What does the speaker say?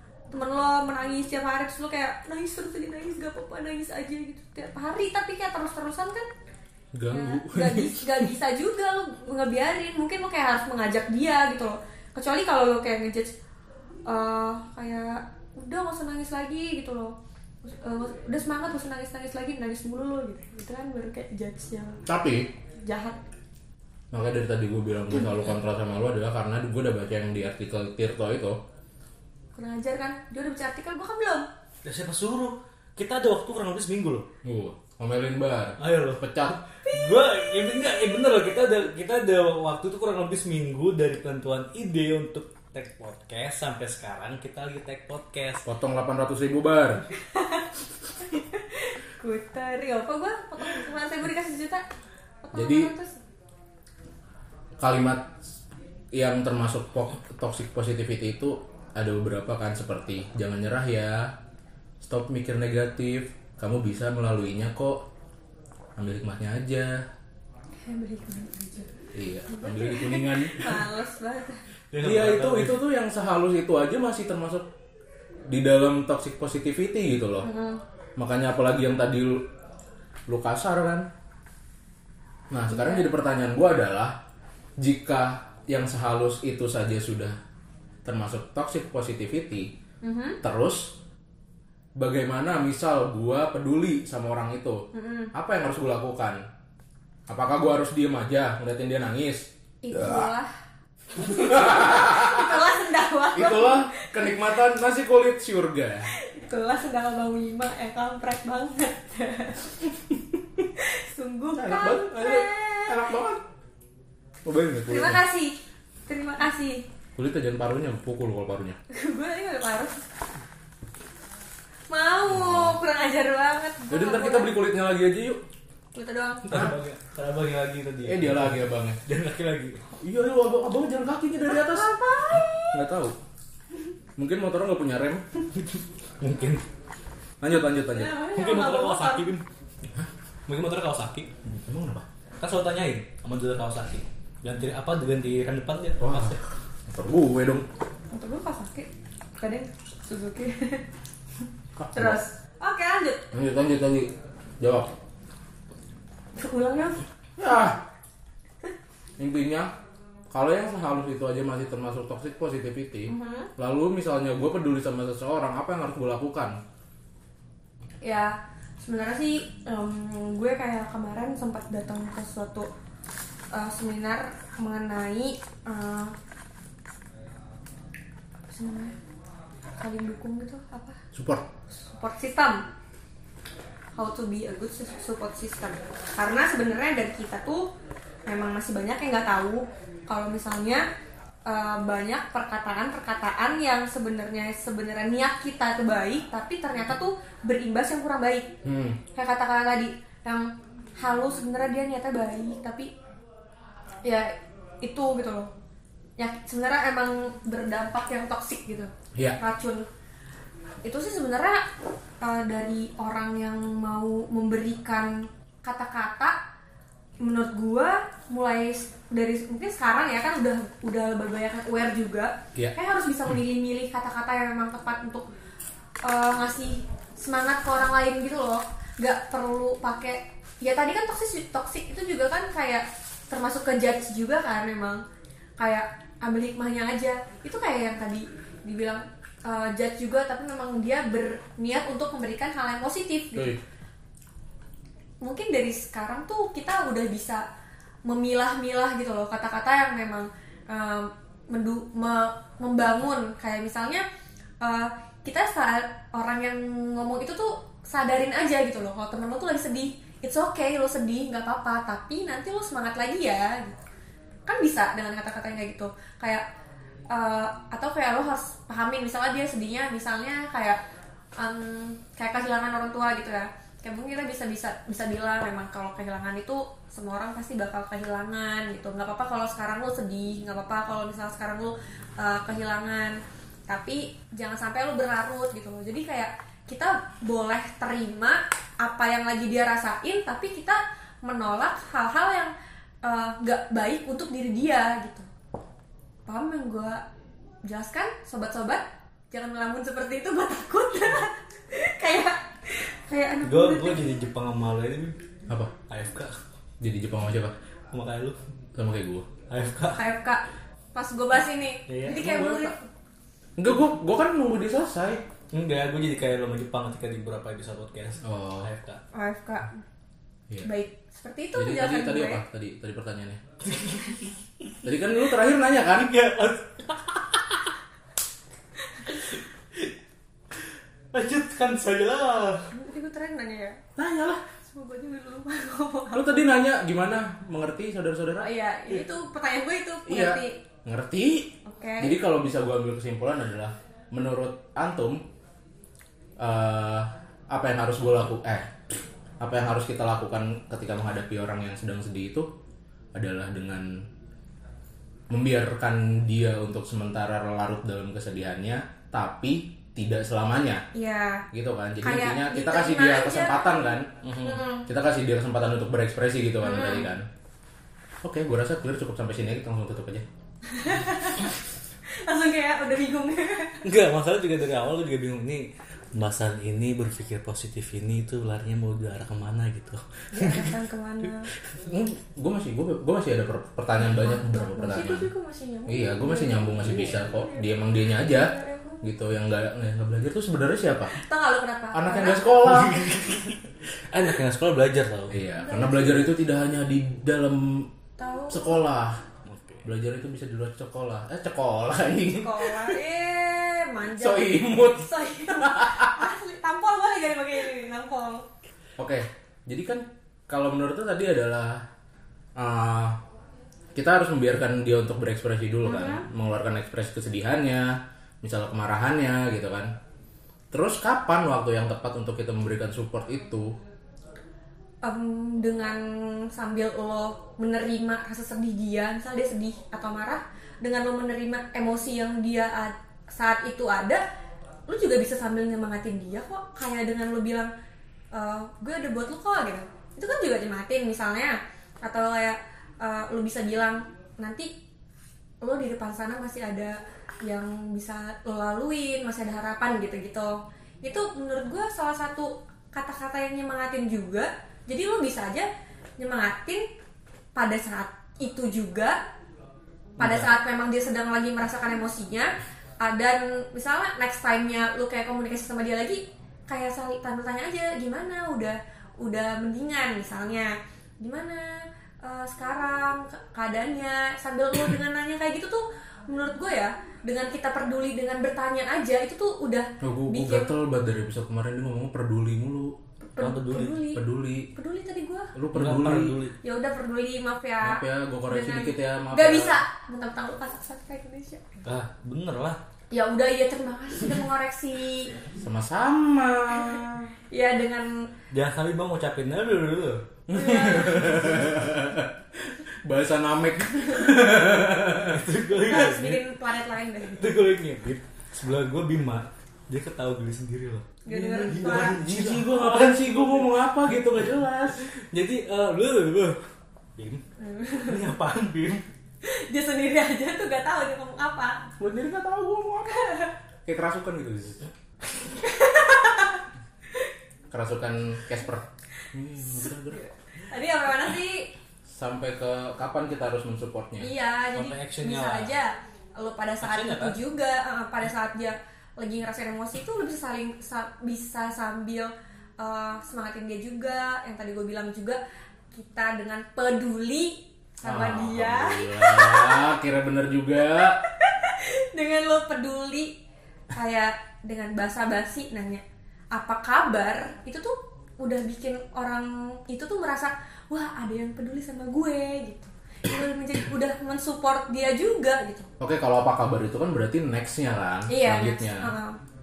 temen lo menangis tiap hari terus lo kayak nangis terus sedih nangis gak apa-apa nangis aja gitu tiap hari tapi kayak terus-terusan kan Ganggu. Ya, gak, bis- gak bisa juga lu ngebiarin mungkin lu kayak harus mengajak dia gitu loh kecuali kalau lu kayak ngejudge eh kayak udah gak usah nangis lagi gitu loh Eh, udah semangat gak usah nangis nangis lagi nangis mulu lo gitu itu kan baru kayak judge yang Tapi jahat makanya dari tadi gue bilang gue selalu kontra sama lu adalah karena gue udah baca yang di artikel Tirto itu. kurang ajar kan dia udah baca artikel gua kan belum Ya siapa suruh? Kita ada waktu kurang lebih seminggu loh. Uh, omelin bar. Ayo lo. Pecat. Gue, ya enggak, ya bener loh. Kita ada, kita ada waktu tuh kurang lebih seminggu dari penentuan ide untuk tag podcast sampai sekarang kita lagi tag podcast. Potong 800 ribu bar. gue tarik kok gua potong kemarin saya dikasih juta potong Jadi- 800. Kalimat yang termasuk po- toxic positivity itu ada beberapa kan seperti jangan nyerah ya. Stop mikir negatif. Kamu bisa melaluinya kok. Ambil hikmahnya aja. Eh, beri kemarin aja Iya, ambil di kuningan. males banget kan? Iya itu itu tuh yang sehalus itu aja masih termasuk di dalam toxic positivity gitu loh. Makanya apalagi yang tadi lu, lu kasar kan. Nah sekarang jadi pertanyaan gua adalah jika yang sehalus itu saja sudah termasuk toxic positivity, terus bagaimana misal gua peduli sama orang itu, apa yang harus gua lakukan? Apakah gue harus diem aja ngeliatin dia nangis? itulah itulah sendawa Itulah Gitu kenikmatan nasi kulit surga. itulah sendawa bang Wima eh kampret banget sungguh Enak banget. enak- kampret Enak banget. Cobain deh terima kulitnya. kasih terima kasih Kulitnya jangan parunya, pukul kalau parunya. gue tadi nggak parah mau kurang ajar banget Gua Jadi nggak ntar kita boleh. beli kulitnya lagi aja yuk. Kita doang Terabang lagi tadi. Eh dia lagi abangnya. Dan laki lagi. Iya lu abang, abang jalan kakinya dari atas. Ngapain? Nggak tahu. Mungkin motornya nggak punya rem. Mungkin. Lanjut lanjut lanjut. Mungkin Mungkin motornya Kawasaki, Bim. Mungkin motornya Kawasaki. Emang kenapa? Kan selalu tanyain sama dealer Kawasaki. Ganti apa? Ganti rem depan ya? Wah, Lepas ya? motor gue dong. Untuk gue Kawasaki Kadang Suzuki Kak, Terus Oke lanjut Lanjut lanjut lanjut. Jawab. Ulang dong Ya. Intinya kalau yang sehalus itu aja masih termasuk toxic positivity, Mhm. lalu misalnya gue peduli sama seseorang, apa yang harus gue lakukan? Ya sebenarnya sih em, Gue kayak kemarin sempat datang ke suatu eh, Seminar Mengenai eh, Apa sih namanya Saling dukung gitu Apa Support. support system how to be a good su- support system karena sebenarnya dari kita tuh memang masih banyak yang nggak tahu kalau misalnya eh, banyak perkataan-perkataan yang sebenarnya sebenarnya niat kita tuh baik tapi ternyata tuh berimbas yang kurang baik Hmm. kayak kata-kata tadi yang halus sebenarnya dia niatnya baik tapi ya itu gitu loh ya sebenarnya emang berdampak yang toksik gitu Iya. racun itu sih sebenarnya uh, dari orang yang mau memberikan kata-kata menurut gua mulai s- dari mungkin sekarang ya kan udah udah lebih banyak yang aware juga Iya. kayak harus bisa memilih-milih kata-kata yang memang tepat untuk uh, ngasih semangat ke orang lain gitu loh nggak perlu pakai ya tadi kan toksik toksik itu juga kan kayak termasuk ke judge juga kan memang kayak ambil hikmahnya aja itu kayak yang tadi dibilang uh, judge juga tapi memang dia berniat untuk memberikan hal yang positif gitu Yoi. mungkin dari sekarang tuh kita udah bisa memilah-milah gitu loh kata-kata yang memang um, mendu- me- membangun kayak misalnya uh, kita saat orang yang ngomong itu tuh sadarin aja gitu loh kalau temen lo tuh lagi sedih it's okay lo sedih nggak apa-apa tapi nanti lo semangat lagi ya kan bisa dengan kata-kata yang kayak gitu kayak eh, atau kayak lo harus pahamin misalnya dia sedihnya misalnya kayak em, kayak kehilangan orang tua gitu ya kayak mungkin kita bisa bisa bisa bilang memang kalau kehilangan itu semua orang pasti bakal kehilangan gitu nggak apa-apa kalau sekarang lo sedih nggak apa-apa kalau misalnya sekarang lo eh, kehilangan tapi jangan sampai lo berlarut gitu loh jadi kayak kita boleh terima apa yang lagi dia rasain tapi kita menolak hal-hal yang eh, nggak baik untuk diri dia gitu paham yang gue jelaskan sobat-sobat jangan ngelamun seperti itu gue takut kayak kayak anak Gue muda. gue jadi Jepang sama lo ini Bim. Apa? AFK Jadi Jepang aja pak? sama kayak lu. Sama kayak gue. AFK. KFK pas gue bahas ini Iya, jadi kayak emang murid boleh, Enggak, gue gue kan nunggu dia selesai. Enggak, gue jadi kayak lo sama Jepang ketika di beberapa episode podcast. Oh. AFK. AFK Iya. baik seperti itu Jadi tadi penjelasan ya. tadi gue apa? Tadi tadi pertanyaannya. tadi kan lu terakhir nanya kan? Iya. Lanjutkan saja lah. Jadi gue terakhir nanya ya Nanya lah. semoga gue juga lupa ngomong Lu tadi nanya gimana mengerti oh saudara-saudara? iya ini tuh pertanyaan gue Iya. itu ngerti Ngerti. oke Jadi kalau bisa gue ambil kesimpulan adalah menurut antum eh, apa yang harus gue laku eh apa yang harus kita lakukan ketika menghadapi orang yang sedang sedih itu adalah dengan membiarkan dia untuk sementara larut dalam kesedihannya tapi tidak selamanya iya gitu kan jadi Kayak intinya kita diterima kasih dia aja. Mm-hmm. kesempatan kan Mm-mm. kita kasih dia kesempatan untuk berekspresi gitu kan tadi Mm-hmm. kan oke gue rasa clear cukup sampai sini kita langsung tutup aja langsung kayak udah bingung Enggak, masalah juga dari awal gue juga bingung nih. Pembahasan ini berpikir positif ini itu larinya mau ke arah kemana gitu. diarahkan kemana gue masih gue masih ada per- pertanyaan banyak beberapa Iya, masih pertanyaan gue juga masih iya. nyamuk iya gue masih nyambung masih bisa kok dia emang dianya aja iya, gitu yang nggak yang nggak belajar tuh sebenarnya siapa tau gak lo kenapa anak yang nggak sekolah anak yang sekolah belajar tau Iya, karena belajar itu tidak hanya di dalam tahu sekolah. Oke. Belajar itu bisa di luar sekolah. Eh, sekolah ini. sekolah eh manja So iya. imut. so imut. asli tampol boleh gak dipakai ini tampol Oke, jadi kan kalau menurut lu tadi adalah eh, kita harus membiarkan dia untuk berekspresi dulu kan, Mm-hmm. mengeluarkan ekspresi kesedihannya, misalnya kemarahannya gitu kan. Terus kapan waktu yang tepat untuk kita memberikan support itu? Em, dengan sambil lo menerima rasa sedih dia, misalnya dia sedih atau marah, dengan lo menerima emosi yang dia a- saat itu ada, lo juga bisa sambil nyemangatin dia kok. Kayak dengan lo bilang, "Eh, gue ada buat lo kok gitu. Itu kan juga nyemangatin misalnya. Atau kayak eh, lo bisa bilang, nanti lo oh, di depan sana masih ada yang bisa lo laluin, masih ada harapan gitu-gitu. Itu menurut gue salah satu kata-kata yang nyemangatin juga. Jadi lo bisa aja nyemangatin pada saat itu juga, Iya. pada saat memang dia sedang lagi merasakan emosinya. ah, Dan misalnya next time-nya lo kayak komunikasi sama dia lagi, kayak saling tanda tanya aja gimana, udah udah mendingan misalnya, gimana eh, sekarang ke- keadaannya sambil lo dengan nanya kayak gitu tuh menurut gue ya dengan kita peduli dengan bertanya aja itu tuh udah Tuh, gua, gua bikin gatel banget dari episode kemarin dia ngomong peduli mulu. per- Apa peduli? peduli Peduli. peduli tadi gue Lu Nggak pernah peduli. peduli. ya udah peduli maaf ya Maaf ya, gue koreksi Dengan- dikit ya, maaf Nggak ya. bisa mentang-mentang lu pasang subscribe Indonesia ah bener lah ya udah ya terima kasih udah mengoreksi Sama-sama. ya dengan jangan sampai bang ngucapin dulu dulu, dulu Bahasa namek. itu gue Nah, kita harus lagi bikin planet lain deh itu gue lagi ngedit sebelah gue Bima dia ketawa geli sendiri loh gak denger suara Cici gue ngapain sih? Gue ngomong apa gitu gak jelas. jadi eh, lu lu lu Bim ini apaan Bim dia sendiri aja tuh gak tahu dia ngomong apa Gue sendiri gak tau gue ngomong apa. Kayak kerasukan gitu. kerasukan Casper. Hmm, gerak-gerak. tadi apa mana sih Sampai ke kapan kita harus mensupportnya? Iya, jadi Sampai actionnya bisa lah. aja lo pada saat Actionnya itu kan? juga eh, pada saat dia lagi ngerasain emosi itu lo bisa saling sa- bisa sambil eh, semangatin dia juga. Yang tadi gue bilang juga kita dengan peduli Ah, sama dia, Ah, Alhamdulillah, Kira bener juga. dengan lo peduli kayak dengan basa-basi nanya apa kabar itu tuh udah bikin orang itu tuh merasa wah ada yang peduli sama gue gitu. Itu udah menjadi udah mensupport dia juga gitu. Oke, kalau apa kabar itu kan berarti nextnya kan, Iya, selanjutnya. next. Heeh.